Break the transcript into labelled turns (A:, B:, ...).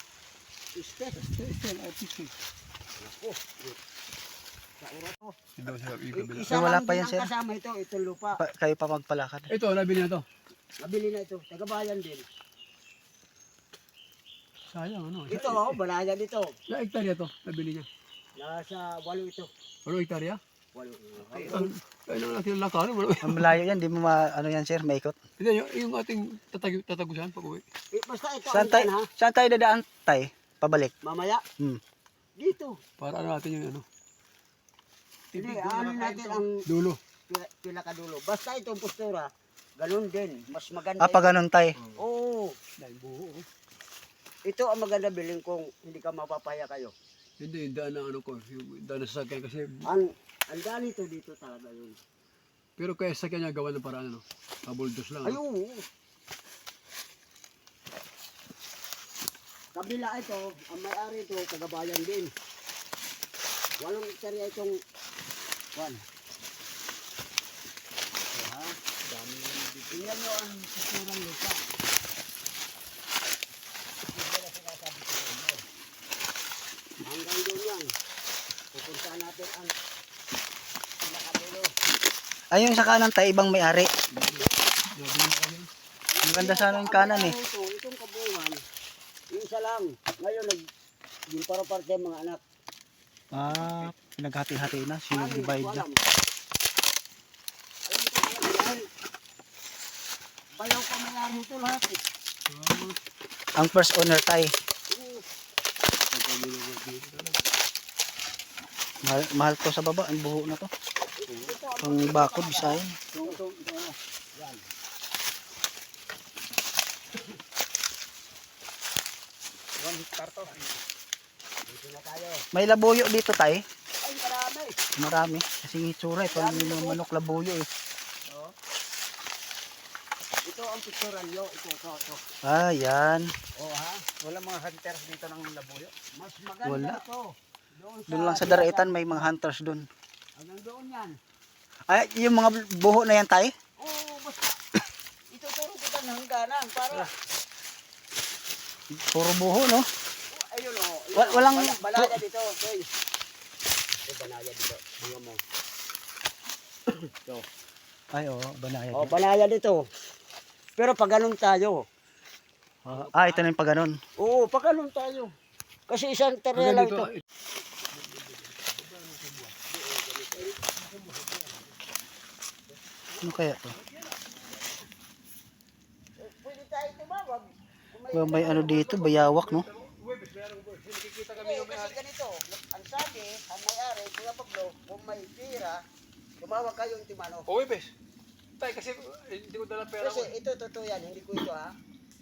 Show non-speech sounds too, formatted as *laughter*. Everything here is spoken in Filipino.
A: Iste.
B: Estel, artiste.
A: Ako. Sa ko.
B: Hindi daw ikabila.
A: Isa
C: Eh, wala
A: lang
C: pa
A: din
C: yan,
A: ang
C: sir.
A: kasama ito, itong lupa.
C: Pa, kayo pa magpalakad.
B: Ito, nabili na to.
A: Nabili na ito. Tagabayan din.
B: Sayang, ano?
A: Ito, oh, balayan ito.
B: Na hektarya to, nabili niya.
A: Nasa walo ito.
B: Walong hektarya?
A: Walo.
B: Ay, ay, lang ano? Walo.
C: Ang malayo yan, di mo ma, ano yan sir, maikot.
B: Hindi, yung, yung ating tatag tatagusan pag uwi.
A: Eh, basta ito
C: Saan
A: ang
C: tayo,
A: ha?
C: saan tayo dadaan tay? Pabalik.
A: Mamaya.
C: Hmm.
A: Dito.
B: Para ano natin yung ano,
A: Hindi, ano natin ang
B: dulo.
A: pila, pila kadulo. Basta itong postura, ganun din. Mas maganda.
C: Ah, pag ganun tay.
A: ito. Oo.
B: Dahil buo. oh.
A: Ito ang maganda bilhin kung hindi ka mapapaya kayo.
B: Hindi, daan na ano ko, daan na sasakyan kasi,
A: Ang ang dali ito dito talaga yun.
B: pero kaya sasakyan niya gawa ng paraan ano, kabuldos lang.
A: Ay,
B: Ano?
A: oo. Kabila ito, ang may-ari ito, kagabayan din. Walong hektarya itong Juan. So, ha? Tingnan nyo ang kasurang lupa. Na sinasabi ko inyo. Hanggang doon yan. Pupuntahan natin ang pinakadulo.
C: Ayun sa kanan tay, ibang may-ari. Ang ganda sana yung kanan eh.
A: Ito, itong kabungan, yung isa lang. Ngayon, nag, yung para parte ng mga anak.
C: Ah, pinaghati-hati na, sinubdivide na.
A: Bayaw pa mayari ito lahat eh.
C: Ang first owner tay.
A: Oo.
C: Mahal, mahal to sa baba, ang buho na to.
A: Ito,
C: Ang bakod, bisayan.
A: tayo.
C: May labuyo dito tay.
A: Ay, marami.
C: Marami. Kasi itsura eh, parang yung manok labuyo eh.
A: Oh. Ito ang picturean nyo. Ito, ito, ito.
C: Ah, yan.
A: Oh, ha?
D: Wala mga hunters dito ng labuyo.
A: Mas maganda
C: Wala.
A: ito. Doon
C: Doon lang sa daraitan, may mga hunters doon.
A: Hanggang doon yan.
C: Ay, yung mga buho na yan tay?
A: Oo, basta. *coughs* Ituturo kita ng hangganan para
C: Puro buho, no?
A: Ayun o.
C: Wa- walang-
A: Banaya dito. Toy. Ito banaya dito. Tingnan mo. *coughs*
C: Ay, oo, banaya.
A: O, banaya dito. Pero pag ganun tayo.
C: Ah, ah, ito na yung pag ganun.
A: Oo, pag ganun tayo. Kasi isang
B: Hanggang
A: lang
B: dito,
A: ito.
C: Ano kaya to?
A: Pwede tayo tumawag.
C: May ano dito, bayawak, no?
A: Hindi, kasi ganito. Ang sabi, ang may-ari, Kuya Pablo, kung may pira, tumawag kayong timano.
B: O, Webes. Tay, kasi eh, hindi ko dala pera ko.
A: Kasi ito, totoo yan, hindi ko ito ha.